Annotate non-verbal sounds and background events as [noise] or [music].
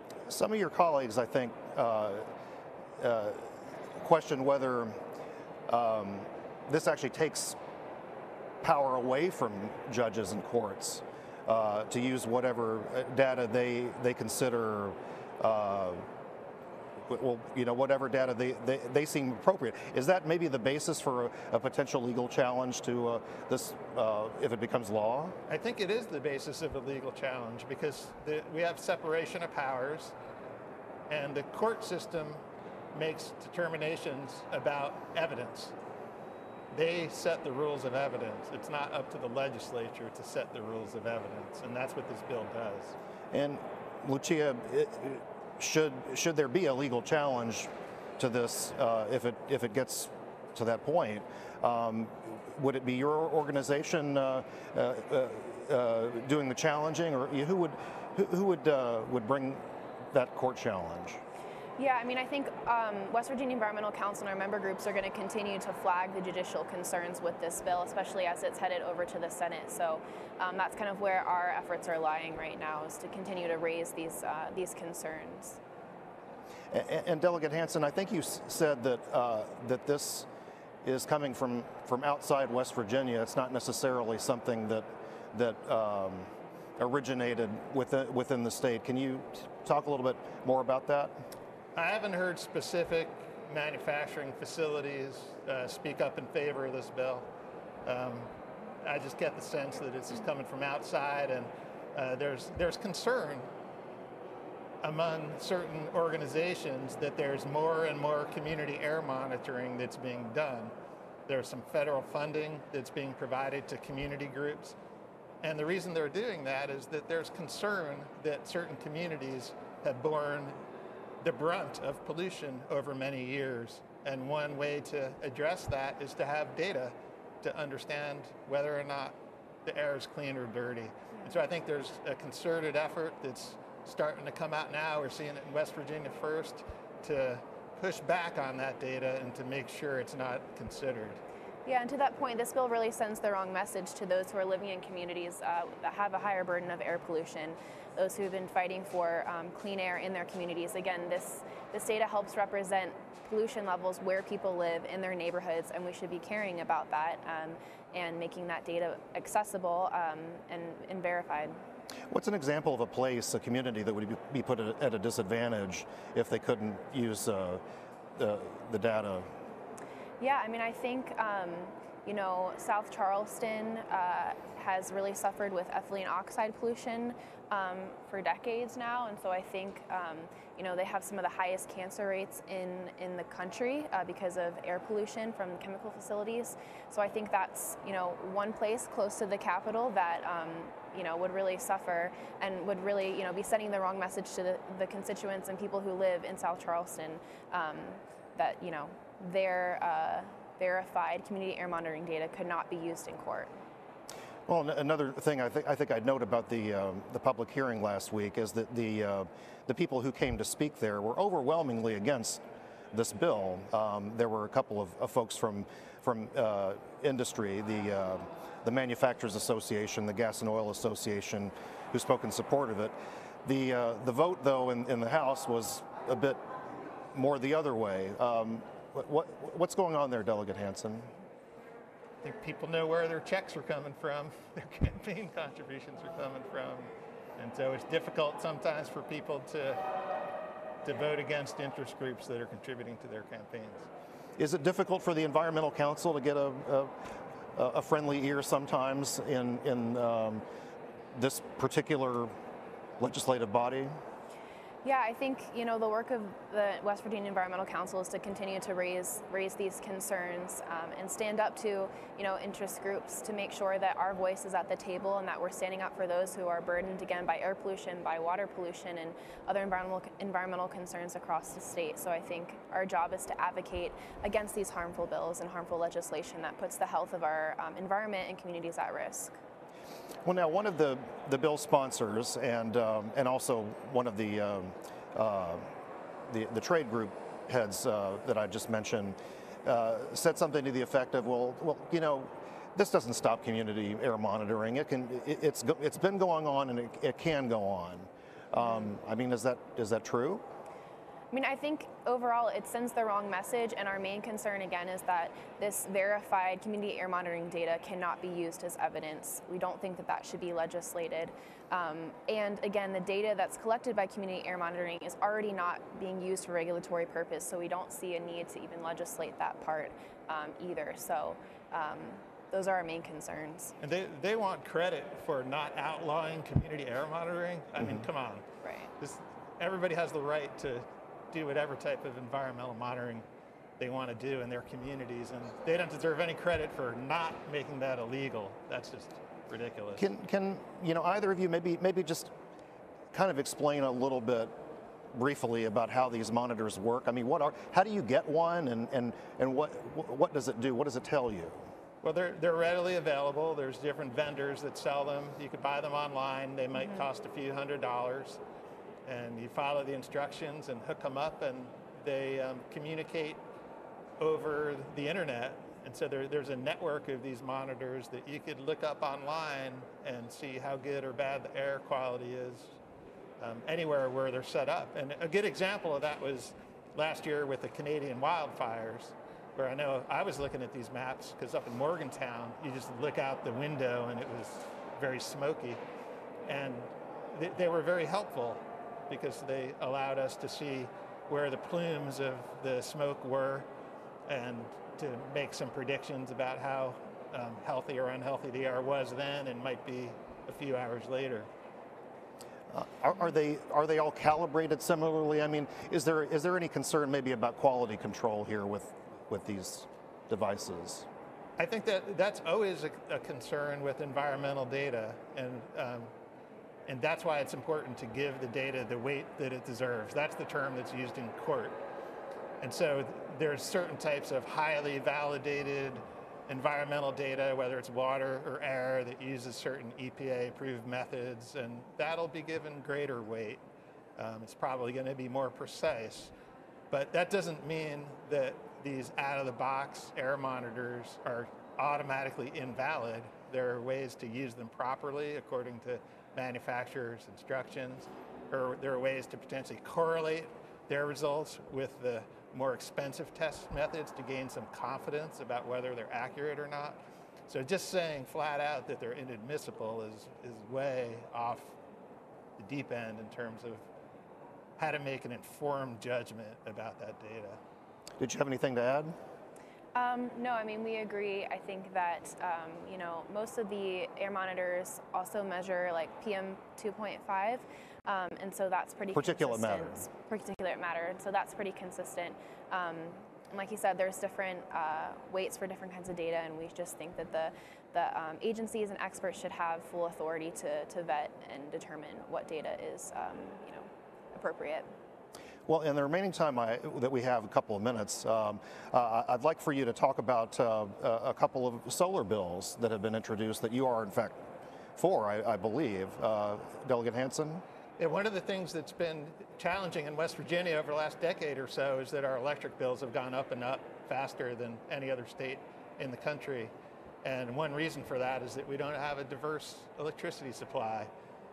Some of your colleagues, I think, uh, uh, question whether um, this actually takes power away from judges and courts uh, to use whatever uh, data they they consider. Well, you know, whatever data they, they, they seem appropriate. Is that maybe the basis for a, a potential legal challenge to uh, this uh, if it becomes law? I think it is the basis of a legal challenge because the, we have separation of powers, and the court system makes determinations about evidence. They set the rules of evidence. It's not up to the legislature to set the rules of evidence, and that's what this bill does. And Lucia, it, should should there be a legal challenge to this uh, if it if it gets to that point? Um, would it be your organization uh, uh, uh, uh doing the challenging, or who would who, who would would bring that court challenge? Yeah, I mean, I think um, West Virginia Environmental Council and our member groups are going to continue to flag the judicial concerns with this bill, especially as it's headed over to the Senate. So um, that's kind of where our efforts are lying right now, is to continue to raise these uh, these concerns. And, and, Delegate Hansen, I think you said that uh, that this is coming from from outside West Virginia. It's not necessarily something that that um, originated within within the state. Can you talk a little bit more about that? I haven't heard specific manufacturing facilities uh, speak up in favor of this bill. Um, I just get the sense that this is coming from outside, and uh, there's there's concern among certain organizations that there's more and more community air monitoring that's being done. There's some federal funding that's being provided to community groups. And the reason they're doing that is that there's concern that certain communities have borne the brunt of pollution over many years. And one way to address that is to have data to understand whether or not the air is clean or dirty. And so I think there's a concerted effort that's starting to come out now. We're seeing it in West Virginia first to push back on that data and to make sure it's not considered. Yeah, and to that point, this bill really sends the wrong message to those who are living in communities uh, that have a higher burden of air pollution, those who have been fighting for um, clean air in their communities. Again, this, this data helps represent pollution levels where people live in their neighborhoods, and we should be caring about that um, and making that data accessible um, and, and verified. What's an example of a place, a community that would be put at a disadvantage if they couldn't use uh, the, the data yeah, I mean, I think, um, you know, South Charleston uh, has really suffered with ethylene oxide pollution um, for decades now, and so I think, um, you know, they have some of the highest cancer rates in, in the country uh, because of air pollution from chemical facilities. So I think that's, you know, one place close to the capital that, um, you know, would really suffer and would really, you know, be sending the wrong message to the, the constituents and people who live in South Charleston um, that, you know, their uh, verified community air monitoring data could not be used in court. Well, another thing I think I think I'd note about the um, the public hearing last week is that the uh, the people who came to speak there were overwhelmingly against this bill. Um, there were a couple of, of folks from from uh, industry, the uh, the Manufacturers Association, the Gas and Oil Association, who spoke in support of it. The uh, the vote, though, in, in the House was a bit more the other way. Um, what, what, what's going on there, Delegate Hansen? I think people know where their checks are coming from, [laughs] their campaign contributions are coming from. And so it's difficult sometimes for people to, to vote against interest groups that are contributing to their campaigns. Is it difficult for the Environmental Council to get a, a, a friendly ear sometimes in, in um, this particular legislative body? Yeah, I think you know the work of the West Virginia Environmental Council is to continue to raise raise these concerns um, and stand up to you know interest groups to make sure that our voice is at the table and that we're standing up for those who are burdened again by air pollution, by water pollution, and other environmental environmental concerns across the state. So I think our job is to advocate against these harmful bills and harmful legislation that puts the health of our um, environment and communities at risk. Well, now one of the the bill sponsors and um, and also one of the um, uh, the the trade group heads uh, that I just mentioned uh, said something to the effect of, well, well, you know, this doesn't stop community air monitoring. It can, it, it's, it's been going on and it, it can go on. Um, I mean, is that is that true? I mean, I think overall it sends the wrong message, and our main concern again is that this verified community air monitoring data cannot be used as evidence. We don't think that that should be legislated. Um, and again, the data that's collected by community air monitoring is already not being used for regulatory purpose, so we don't see a need to even legislate that part um, either. So um, those are our main concerns. And they, they want credit for not outlawing community air monitoring. I mean, come on. Right. This, everybody has the right to do whatever type of environmental monitoring they want to do in their communities, and they don't deserve any credit for not making that illegal. That's just ridiculous. Can, can you know either of you maybe maybe just kind of explain a little bit briefly about how these monitors work? I mean, what are how do you get one, and and and what what does it do? What does it tell you? Well, they're, they're readily available. There's different vendors that sell them. You could buy them online. They might mm-hmm. cost a few hundred dollars and you follow the instructions and hook them up and they um, communicate over the internet. And so there, there's a network of these monitors that you could look up online and see how good or bad the air quality is um, anywhere where they're set up. And a good example of that was last year with the Canadian wildfires, where I know I was looking at these maps because up in Morgantown, you just look out the window and it was very smoky. And they, they were very helpful because they allowed us to see where the plumes of the smoke were and to make some predictions about how um, healthy or unhealthy the air was then and might be a few hours later. Uh, are, are, they are they all calibrated similarly? I mean, is there is there any concern maybe about quality control here with with these devices? I think that that's always a, a concern with environmental data, and um, and that's why it's important to give the data the weight that it deserves. That's the term that's used in court. And so there's certain types of highly validated environmental data, whether it's water or air, that uses certain EPA approved methods, and that'll be given greater weight. Um, it's probably going to be more precise. But that doesn't mean that these out of the box air monitors are automatically invalid. There are ways to use them properly according to manufacturer's instructions, or there are ways to potentially correlate their results with the more expensive test methods to gain some confidence about whether they're accurate or not. So just saying flat out that they're inadmissible is, is way off the deep end in terms of how to make an informed judgment about that data. Did you have anything to add? Um, no, I mean, we agree. I think that, um, you know, most of the air monitors also measure like PM 2.5. Um, and so that's pretty particulate matter. Particulate matter. And so that's pretty consistent. Um, and like you said, there's different uh, weights for different kinds of data, and we just think that the the um, agencies and experts should have full authority to, to vet and determine what data is, um, you know, appropriate. Well, in the remaining time I, that we have, a couple of minutes, um, uh, I'd like for you to talk about uh, a couple of solar bills that have been introduced that you are, in fact, for, I, I believe. Uh, Delegate Hansen? Yeah, one of the things that's been challenging in West Virginia over the last decade or so is that our electric bills have gone up and up faster than any other state in the country. And one reason for that is that we don't have a diverse electricity supply.